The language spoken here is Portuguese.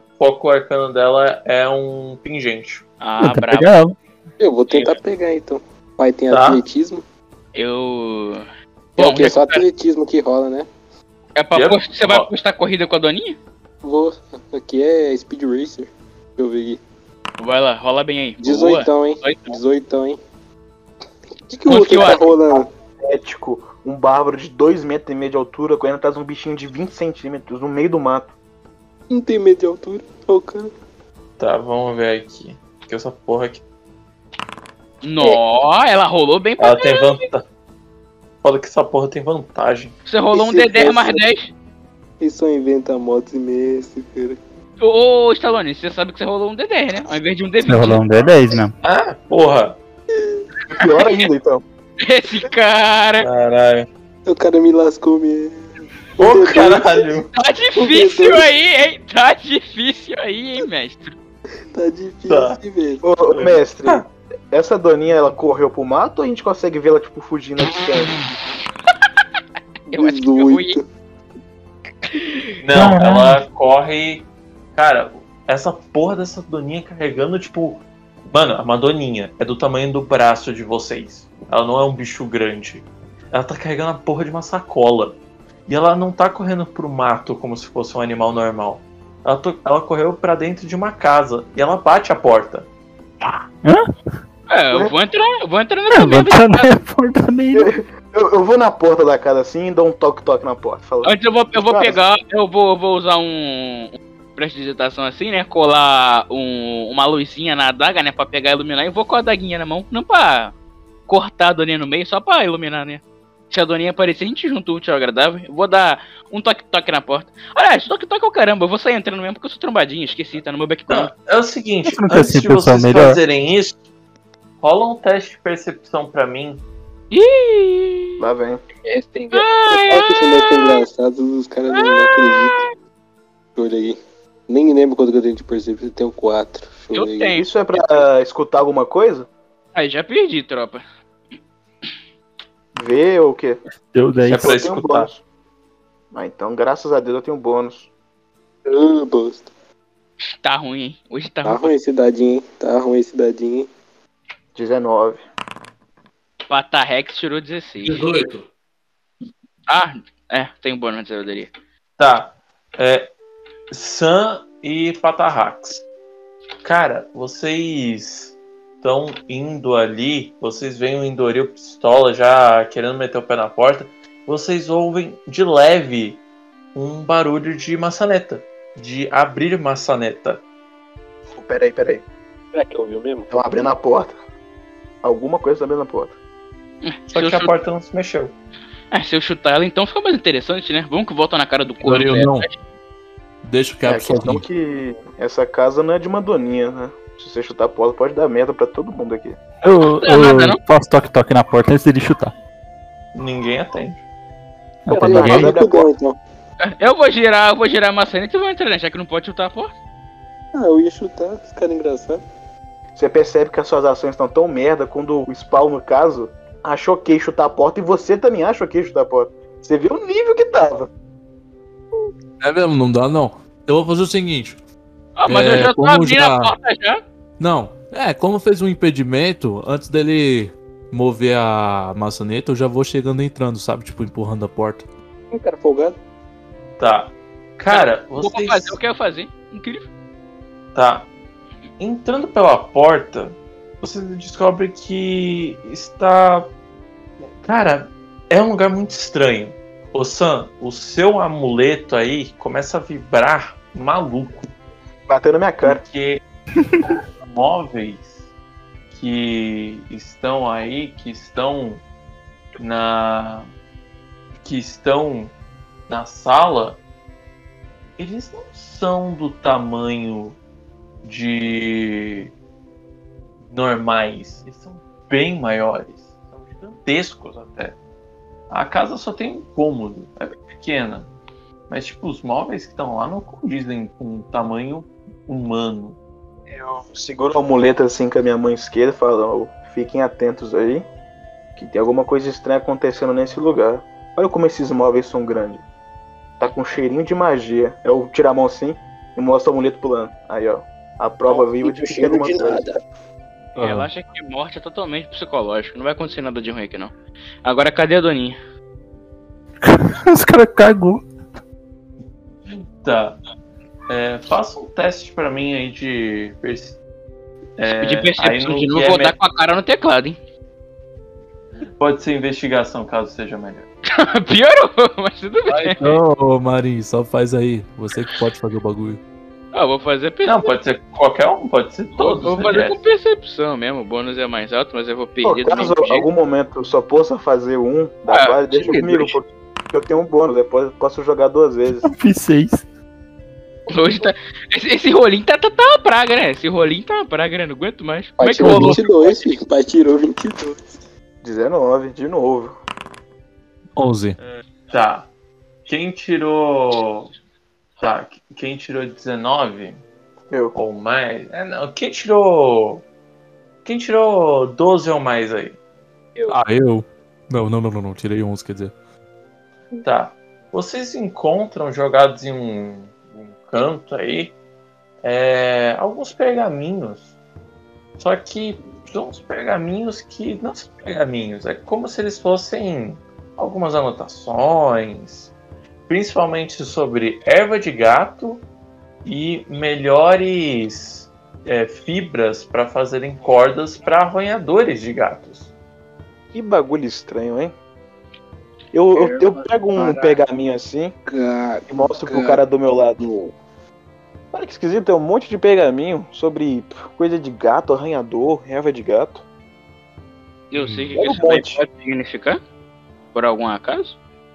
O foco arcano dela é um pingente. Vou Tá Ah, tentar brabo. pegar ela. Eu vou tentar pegar então. Pai tem Tá. atletismo. Eu. É Bom, o que? Só já que atletismo que rola, né? é pra Yep. apost- você vai Ó. apostar corrida com a doninha? Vou. Aqui é Speed Racer. Deixa eu ver aqui. Vai lá, rola bem aí. Boa. 18, hein? 18. 18, hein? O que, que o Quanto outro que eu tá acho? rolando? Ético, um bárbaro de 2 metros e meio de altura, correndo atrás de um bichinho de 20 centímetros no meio do mato. Não tem medo de altura. Ô, cara. Tá, vamos ver aqui. Que essa porra aqui. Nó, ela rolou bem pra Ela tem vantagem. Fala que essa porra tem vantagem. Você rolou um Esse D10 teste- mais 10. Ele só inventa motos imenso, cara. Ô, ô, Stallone, você sabe que você rolou um D10, né? Ao invés de um Vai rolar D20. um D10 mesmo. Ah, porra! Pior ainda, então. Esse cara Caralho. O cara me lascou mesmo. Ô, caralho! tá difícil aí, hein? Tá difícil aí, hein, mestre? Tá difícil, Tá. velho. Ô, ô, mestre, essa doninha, ela correu pro mato ou a gente consegue vê-la, tipo, fugindo de céu? Eu acho que eu vou ir. Não, Caralho. ela corre. Cara, essa porra dessa doninha carregando, tipo. Mano, é uma doninha. É do tamanho do braço de vocês. Ela não é um bicho grande. Ela tá carregando a porra de uma sacola. E ela não tá correndo pro mato como se fosse um animal normal. Ela, to- ela correu pra dentro de uma casa. E ela bate a porta. É, eu vou entrar, eu vou entrar Ah, nessa vou merda. entrar na porta dele. Eu, eu vou na porta da casa assim e dou um toque-toque na porta. Falo, Antes eu vou, eu vou Cara. pegar, eu vou, eu vou usar um, um prestidigitação assim, né? Colar um- uma luzinha na adaga, né? Pra pegar e iluminar. E vou com a adaguinha na mão. Não pra cortar a doninha no meio, só pra iluminar, né? Se a doninha aparecer, a gente junta o útil ao agradável. Eu Vou dar um toque-toque na porta. Aliás, toque-toque é o caramba. Eu vou sair entrando mesmo porque eu sou trombadinho. Esqueci, tá no meu background. Não, Ah. é o seguinte, Isso não quer antes ser de pessoal vocês melhor? fazerem isso, rola um teste de percepção pra mim. Ih! lá vem. Esse tem Ai, Olha que esse mestre é engraçado, os caras não, não acreditam. Deixa eu olhar aqui. Nem lembro quanto que eu tenho de percepção, eu tenho 4. Deixa Eu olhar aqui. tenho. Isso é pra escutar alguma coisa? Aí já perdi, tropa. Ver ou o quê? Deu É pra 10. Eu tenho um escutar. bônus. Ah, então, graças a Deus eu tenho um bônus. Ah, bosta. Tá ruim, hein? Hoje tá Tá ruim. ruim esse dadinho, hein? Tá ruim esse dadinho, hein? 19. Pata Rex tirou 16. 18. Ah, é, tem um bônus de sabedoria. Tá. É, Sam e Patarrax. Cara, vocês estão indo ali, vocês veem o Indoril pistola já querendo meter o pé na porta, vocês ouvem de leve um barulho de maçaneta, de abrir maçaneta. Oh, peraí, peraí. Será que ouviu mesmo? Estão abrindo a porta. Alguma coisa tá abrindo a porta. Se Só eu, que a chutar, porta não se mexeu. é, se eu chutar ela, então fica mais interessante, né? Vamos que volta na cara do couro. Doril, né? não. Deixa o É, a Cap questão sozinho. que essa casa não é de uma doninha, né? Se você chutar a porta, pode dar merda pra todo mundo aqui. Eu, Não é nada, eu faço toque-toque na porta antes dele chutar. Ninguém atende. Não Tá Pera, tem mas ninguém. abre a porta. então. Eu vou girar, eu vou girar a maçaneta e vou entrar, né? Já que não pode chutar a porta. Ah, eu ia chutar, esse cara é engraçado. Você percebe que as suas ações estão tão merda quando o Spawn, no caso, achou que ia chutar a porta e você também achou que ia chutar a porta. Você vê o nível que tava. É mesmo, não dá não. Eu vou fazer o seguinte. Ah, mas É, eu já tô como abrindo já- a porta já. Não, é, como fez um impedimento, antes dele mover a maçaneta, eu já vou chegando e entrando, sabe? Tipo, empurrando a porta. Um cara folgado. Tá. Cara, Vou vocês. fazer o que eu fazer. Incrível. Tá. Entrando pela porta, você descobre que está. Cara, é um lugar muito estranho. Ô Sam, o seu amuleto aí começa a vibrar maluco. Bateu na minha cara. Porque móveis que estão aí, que estão na. que estão na sala, eles não são do tamanho de. normais. Eles são bem maiores. São gigantescos até. A casa só tem um cômodo. É pequena. Mas, tipo, os móveis que estão lá não condizem com o tamanho humano. Eu seguro a muleta assim com a minha mão esquerda e falo, "Ó, fiquem atentos aí, que tem alguma coisa estranha acontecendo nesse lugar. Olha como esses móveis são grandes. Tá com um cheirinho de magia. Eu tiro a mão assim e mostro a muleta pulando. Aí, ó. A prova viva de que tem cheiro alguma de coisa. nada. Ah. Relaxa que morte é totalmente psicológico. Não vai acontecer nada de ruim aqui, não. Agora, cadê a Doninha? Os caras cagou. Tá. É, faça um teste pra mim aí de. perce- Se pedir É, aí percepção no de novo, que é vou dar met- com a cara no teclado, hein? Pode ser investigação, caso seja melhor. Piorou, mas tudo bem. Ô, ô, Marinho, só faz aí. Você que pode fazer o bagulho. Ah, vou fazer percepção. Não, pode ser qualquer um, pode ser todos. vou né, fazer Jeff? com percepção mesmo. O bônus é mais alto, mas eu vou Pô, perder do caso mesmo jeito. algum momento eu só possa fazer um da Ah, base, deixa tirei comigo, dois. porque eu tenho um bônus, depois eu posso jogar duas vezes. Fiz seis. Hoje tá... esse, esse rolinho tá, tá, tá uma praga, né? Esse rolinho tá uma praga, né? Não aguento mais. Como é que Patirou rolou? 22, filho. Pai tirou 22. 19, de novo. 11. Tá. Quem tirou. Tá. Quem tirou 19 Eu. ou mais. É, não. Quem tirou. Quem tirou 12 ou mais aí? Ah, eu. Não, não, não, não, não. Tirei 11, quer dizer. Tá. Vocês encontram jogados em um, um canto aí é, alguns pergaminhos. Só que são uns pergaminhos que não são pergaminhos. É como se eles fossem algumas anotações, principalmente sobre erva de gato e melhores é, fibras para fazerem cordas para arranhadores de gatos. Que bagulho estranho, hein? Eu, eu, eu pego um Caralho. pergaminho assim Gato. e mostro pro É, Cara. cara do meu lado. Olha que esquisito, é um monte de pergaminho sobre pff, coisa de gato, arranhador, é erva de gato. Eu sei que Era um isso daí monte. pode significar? Por algum acaso?